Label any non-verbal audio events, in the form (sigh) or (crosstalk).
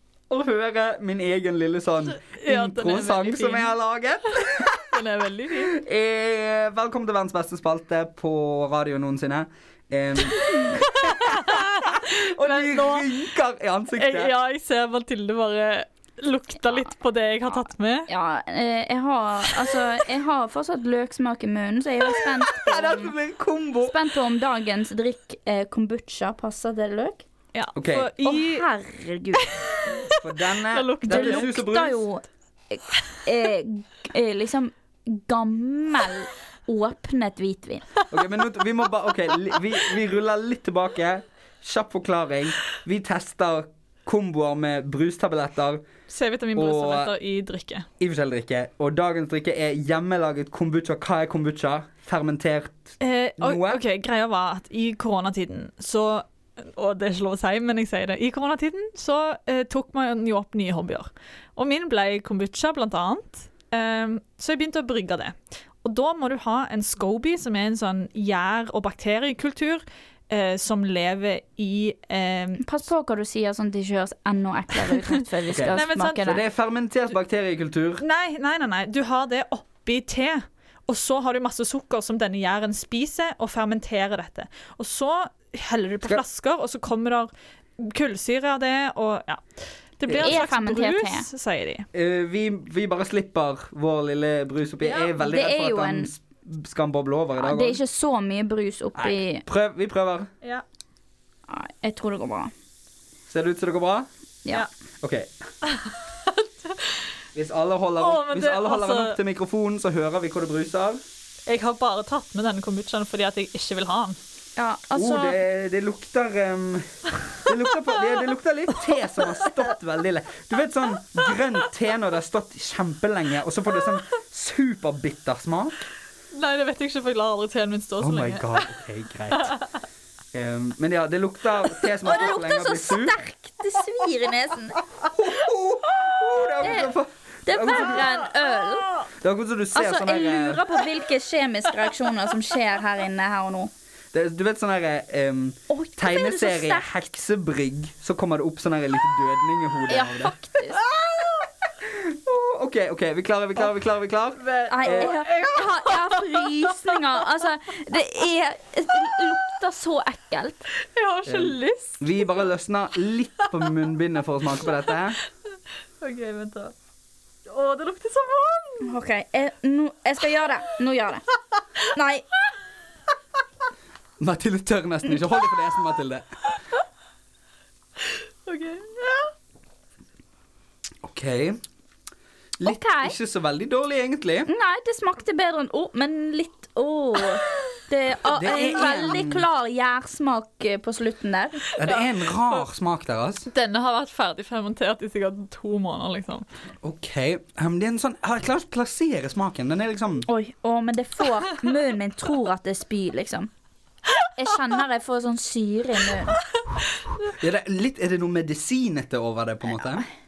å høre min egen lille sånn Ja, den er introsang veldig som fin. jeg har laget. Den er veldig fin. Eh, velkommen til verdens beste spalte på radio noensinne. (laughs) Em, og de Men nå- rynker i ansiktet. Jeg, ja, jeg ser Mathilde bare lukta litt på det jeg har tatt med. Ja, eh, jeg har altså Jeg har fortsatt løksmak i munnen, så jeg er jo spent på Ja, om, dette blir en kombo. spent på om dagens drikk eh, kombucha passer til løk. Ja, Ok. for Å, i herregud. For denne, Det lukter- Det dette er sus og brus. lukter jo eh, eh, liksom gammel, åpnet hvitvin. Ok, men nå, vi må bare OK, li- vi, vi ruller litt tilbake. Kjapp forklaring. Vi tester komboer med brustabletter C-vitaminbrustabletter i drikke. i forskjellig drikke. Og dagens drikke er hjemmelaget kombucha. Hva er kombucha? Fermentert Eh, og- Noe? ok, Greia var at i koronatiden så Og det er ikke lov å si, men jeg sier det. I koronatiden så eh, tok man jo opp nye hobbyer. Og min ble kombucha, blant annet. Eh, så jeg begynte å brygge det. Og da må du ha en scoby, som er en sånn gjær- og bakteriekultur eh, som lever i eh, Pass på hva du sier, sånn at det ikke høres enda eklere ut rett før vi skal Nei, men sant, smake Så det. det er fermentert bakteriekultur. Nei, nei, nei, nei. Du har det oppi te. Og så har du masse sukker som denne gjæren spiser, og fermenterer dette. Og så heller du på Skal- flasker, og så kommer der kullsyre av det, og ja. Det blir Det er en slags fermentert brus, sier de. Eh, vi, vi bare slipper vår lille brus oppi. Jeg er veldig det redd er jo for at en- den sp- skal boble over i Ja, dag det er også. ikke så mye brus oppi Prøv, vi prøver. Nei, Jeg tror det går bra. Ser det ut som det går bra? Ja. (laughs) OK. Hvis alle holder, Å, opp, men hvis det- alle holder den altså- opp til mikrofonen, så hører vi hvor det bruser. Jeg har bare tatt med denne kombuchaen fordi at jeg ikke vil ha den. ja altså oh, det, det lukter em, det lukter, på, det, det lukter litt te som har stått veldig lenge. Du vet sånn grønn te når det har stått kjempelenge, og så får du sånn superbitter smak. Nei, det vet jeg ikke, for jeg lar aldri teen min stå Oh så my lenge. god. OK, greit. Em, men ja, det lukter te som har stått det lenge og lukter så blitt sur. sterkt! Det svir i nesen. Oh, oh, det er akkurat som- Det er verre enn øl. det er akkurat som du ser Altså, sånn jeg der, eh, lurer på hvilke kjemiske reaksjoner som skjer her inne her og nå. Det, du vet sånn derre um, Oi, hvorfor er det så tegneserie sterkt? Heksebrygg, så kommer det opp sånn derre lite dødning i hodet Ja, av det. faktisk. Åh, OK, ok, vi klarer, vi klarer, vi klarer. vi klarer Nei, eh, jeg, har- jeg, har, jeg har frysninger. Altså, det er Det lukter så ekkelt. Jeg har ikke Eh. lyst. Vi bare løsner litt på munnbindet for å smake på dette. OK, vent da. Å, det lukter som vann! OK, jeg, nå, jeg skal gjøre det. Nå gjør jeg det. Nei. Mathilde tør nesten ikke. Hold deg for nesen, Mathilde. OK. Ja. OK. Litt Ok. ikke så veldig dårlig, egentlig. Nei, det smakte bedre enn Å, men litt Å. Det er ah, (laughs) Det er en veldig en- klar gjærsmak eh, på slutten der. Ja, det er en rar smak der, altså. Denne har vært ferdig fermentert i sikkert to måneder, liksom. OK. Um, det er en sånn Jeg klarer ikke å plassere smaken. Den er liksom Oi, å, men det får Munnen min tror at det er spy, liksom. Jeg kjenner jeg får sånn syre i munnen. ja, det er, litt, er det noe medisinete over det, på en måte?